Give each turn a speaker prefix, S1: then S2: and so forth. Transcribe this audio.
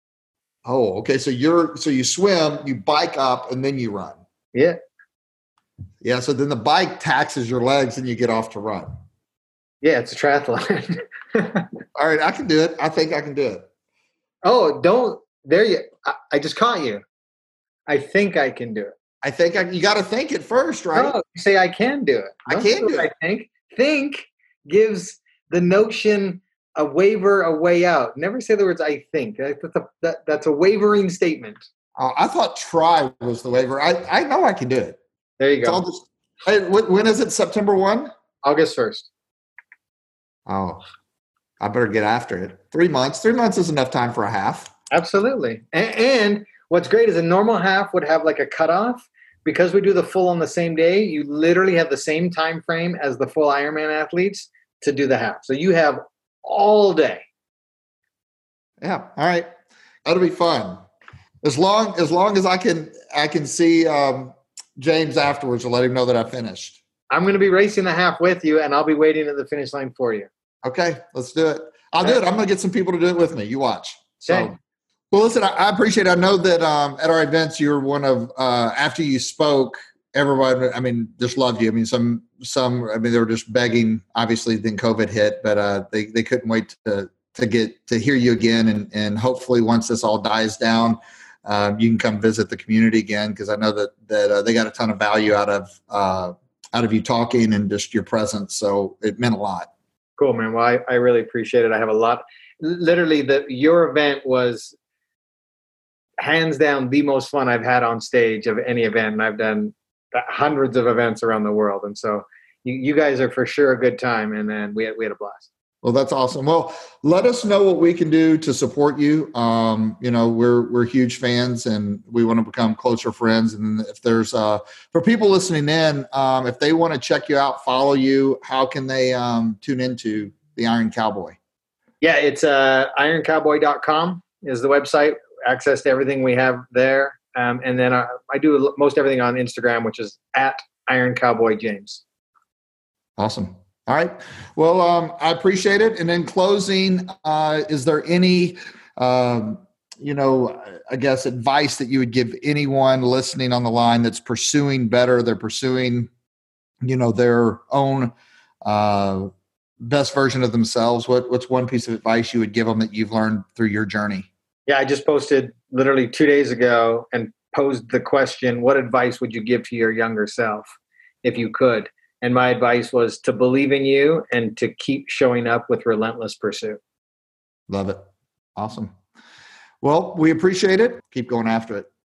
S1: Oh, okay. So you're so you swim, you bike up, and then you run.
S2: Yeah.
S1: Yeah. So then the bike taxes your legs, and you get off to run.
S2: Yeah, it's a triathlon.
S1: All right, I can do it. I think I can do it.
S2: Oh, don't there you I, I just caught you. I think I can do it.
S1: I think I, you got to think it first, right? No,
S2: you say I can do it.
S1: Don't I can do it.
S2: I think think gives the notion a waiver, a way out. Never say the words "I think." That's a, that, that's a wavering statement.
S1: Oh, I thought try was the waiver. I, I know I can do it.
S2: There you go.
S1: Just, hey, when is it? September one.
S2: August first.
S1: Oh, I better get after it. Three months. Three months is enough time for a half.
S2: Absolutely. And, and what's great is a normal half would have like a cutoff. Because we do the full on the same day, you literally have the same time frame as the full Ironman athletes to do the half. So you have all day.
S1: Yeah. All right. That'll be fun. As long as long as I can I can see um, James afterwards to let him know that I finished.
S2: I'm going to be racing the half with you, and I'll be waiting at the finish line for you.
S1: Okay, let's do it. I'll do it. I'm going to get some people to do it with me. You watch. So, Well, listen, I, appreciate. It. I know that um, at our events, you're one of uh, after you spoke, everyone. I mean, just loved you. I mean, some some. I mean, they were just begging. Obviously, then COVID hit, but uh, they they couldn't wait to to get to hear you again, and and hopefully once this all dies down. Um, you can come visit the community again because I know that that uh, they got a ton of value out of uh, out of you talking and just your presence. So it meant a lot.
S2: Cool, man. Well, I, I really appreciate it. I have a lot. Literally, the your event was hands down the most fun I've had on stage of any event, and I've done hundreds of events around the world. And so, you, you guys are for sure a good time, and then we had, we had a blast.
S1: Well, that's awesome. Well, let us know what we can do to support you. Um, you know, we're we're huge fans, and we want to become closer friends. And if there's uh, for people listening in, um, if they want to check you out, follow you, how can they um, tune into the Iron Cowboy?
S2: Yeah, it's uh, ironcowboy.com is the website. Access to everything we have there, um, and then I, I do most everything on Instagram, which is at Iron Cowboy James.
S1: Awesome. All right. Well, um, I appreciate it. And in closing, uh, is there any, um, you know, I guess advice that you would give anyone listening on the line that's pursuing better? They're pursuing, you know, their own uh, best version of themselves. What What's one piece of advice you would give them that you've learned through your journey?
S2: Yeah, I just posted literally two days ago and posed the question: What advice would you give to your younger self if you could? And my advice was to believe in you and to keep showing up with relentless pursuit.
S1: Love it. Awesome. Well, we appreciate it. Keep going after it.